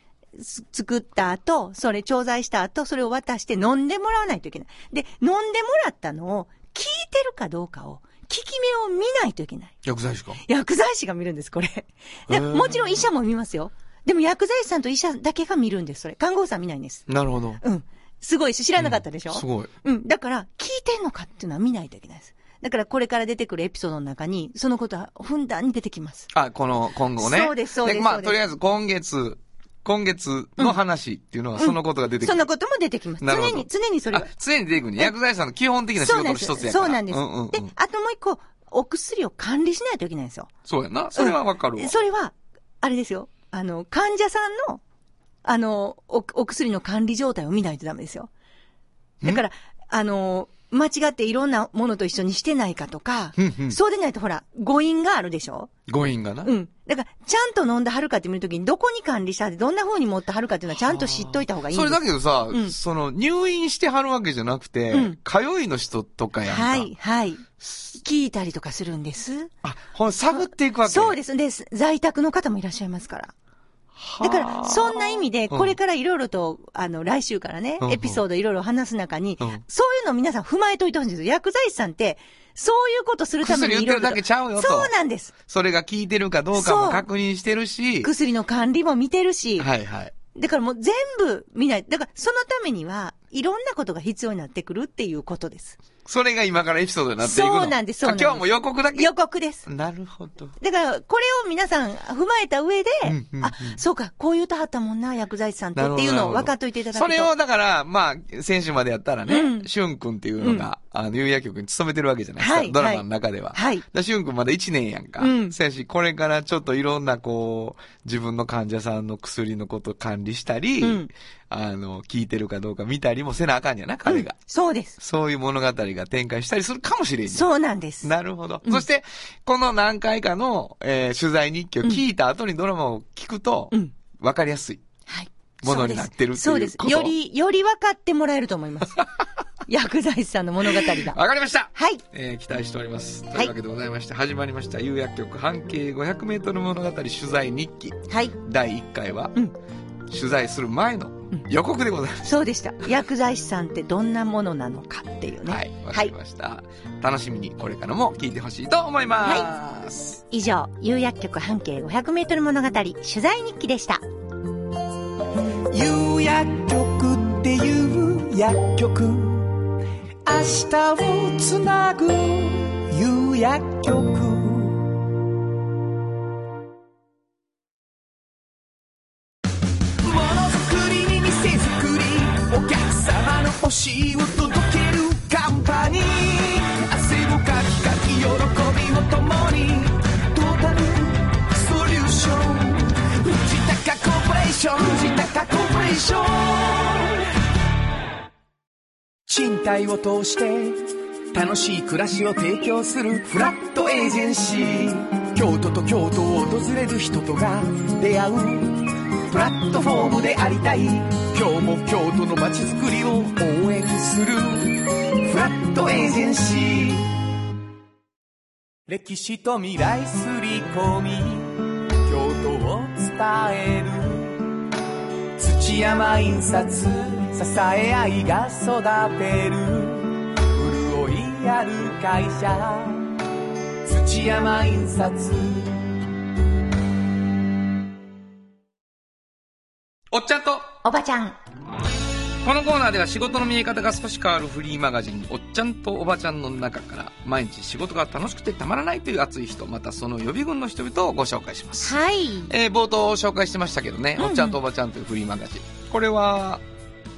す作った後、それ調剤した後、それを渡して飲んでもらわないといけない。で、飲んでもらったのを聞いてるかどうかを、効き目を見ないといけない。薬剤師か。薬剤師が見るんです、これ。でもちろん医者も見ますよ。でも薬剤師さんと医者だけが見るんです、それ。看護婦さん見ないんです。なるほど。うん。すごいし、知らなかったでしょ、すごい。うん。だから、聞いてんのかっていうのは見ないといけないです。だから、これから出てくるエピソードの中に、そのことはふんだんに出てきます。あ、この、今後ね。そうですそうですまあ、とりあえず今月、今月の話っていうのは、そのことが出てくる。そんなことも出てきます。常に、常にそれ常に出てくるね。薬剤師さんの基本的な仕事の一つやから。そうなんです。うんうんうんで、あともう一個、お薬を管理しないといけないんですよ。そうやな。それはわかるわ。それは、あれですよ。あの、患者さんの、あの、お、お薬の管理状態を見ないとダメですよ。だから、あの、間違っていろんなものと一緒にしてないかとかそうでないとほら、誤飲があるでしょ？誤飲がな。うん。だから、ちゃんと飲んではるかって見るときに、どこに管理したって、どんな風に持ってはるかっていうのはちゃんと知っといた方がいいそれだけどさ、うんその、入院してはるわけじゃなくて、うん通いの人とかやんか。はい、はい。聞いたりとかするんです。あ、ほん、探っていくわけ。そうです。です。在宅の方もいらっしゃいますから。だから、そんな意味で、これからいろいろと、あの、来週からねうん、エピソードいろいろ話す中にうん、そういうのを皆さん踏まえといてほしいんですよ。薬剤師さんって、そういうことするためにいろいろと。薬言ってるだけちゃうよとそうなんです。それが効いてるかどうかも確認してるし。薬の管理も見てるし、はいはい。だからもう全部見ない。だから、そのためには、いろんなことが必要になってくるっていうことです。それが今からエピソードになっていくの？そうなんですそうなんですあ今日はもう予告だけ？予告です。なるほど。だから、これを皆さん踏まえた上で、うんうんうんあ、そうか、こう言うとはったもんな、薬剤師さんってなるほどっていうのを分かっといていただくと。それを、だから、まあ、選手までやったらね、うんしゅんくんっていうのが、あの、有薬局に勤めてるわけじゃないですか。はいドラマの中では。はいだしゅんくんまだ1年やんか。うんせやし、これからちょっといろんな、こう、自分の患者さんの薬のこと管理したり、うんあの、聞いてるかどうか見たりもせなあかんやな、彼が。そうです。そういう物語がが展開したりするかもしれんそうなんです。なるほど。うんそして、この何回かの、えー取材日記を聞いた後にドラマを聞くと、うん。わかりやすい。はい。ものになってるっていうそうです。より、より分かってもらえると思います。薬剤師さんの物語が。わかりましたはい。えー期待しております。というわけでございまして、始まりました、有薬局半径500メートル物語取材日記。はい。第1回は、うん取材する前の予告でございます。そうでした。薬剤師さんってどんなものなのかっていうね。はい、わかりました、楽しみにこれからも聞いてほしいと思います。以上、有薬局半径500メートル物語取材日記でした。有薬局っていう薬局明日をつなぐ有薬局欲しいを届けるカンパニー汗をかきかき喜びを共にトータルソリューション藤高コーポレーション。藤高コーポレーション。賃貸を通して楽しい暮らしを提供するフラットエージェンシー。京都と京都を訪れる人とが出会う。プラットフォームでありたい。今日も京都の街づくりを応援する。フラットエージェンシー。歴史と未来すり込み。京都を伝える。土山印刷支え合いが育てる。潤いある会社。土山印刷おっちゃんと、おばちゃん。このコーナーでは仕事の見え方が少し変わるフリーマガジン、おっちゃんとおばちゃんの中から、毎日仕事が楽しくてたまらないという熱い人、またその予備軍の人々をご紹介します。はい。えー冒頭紹介してましたけどね、うんうんおっちゃんとおばちゃんというフリーマガジン。これは、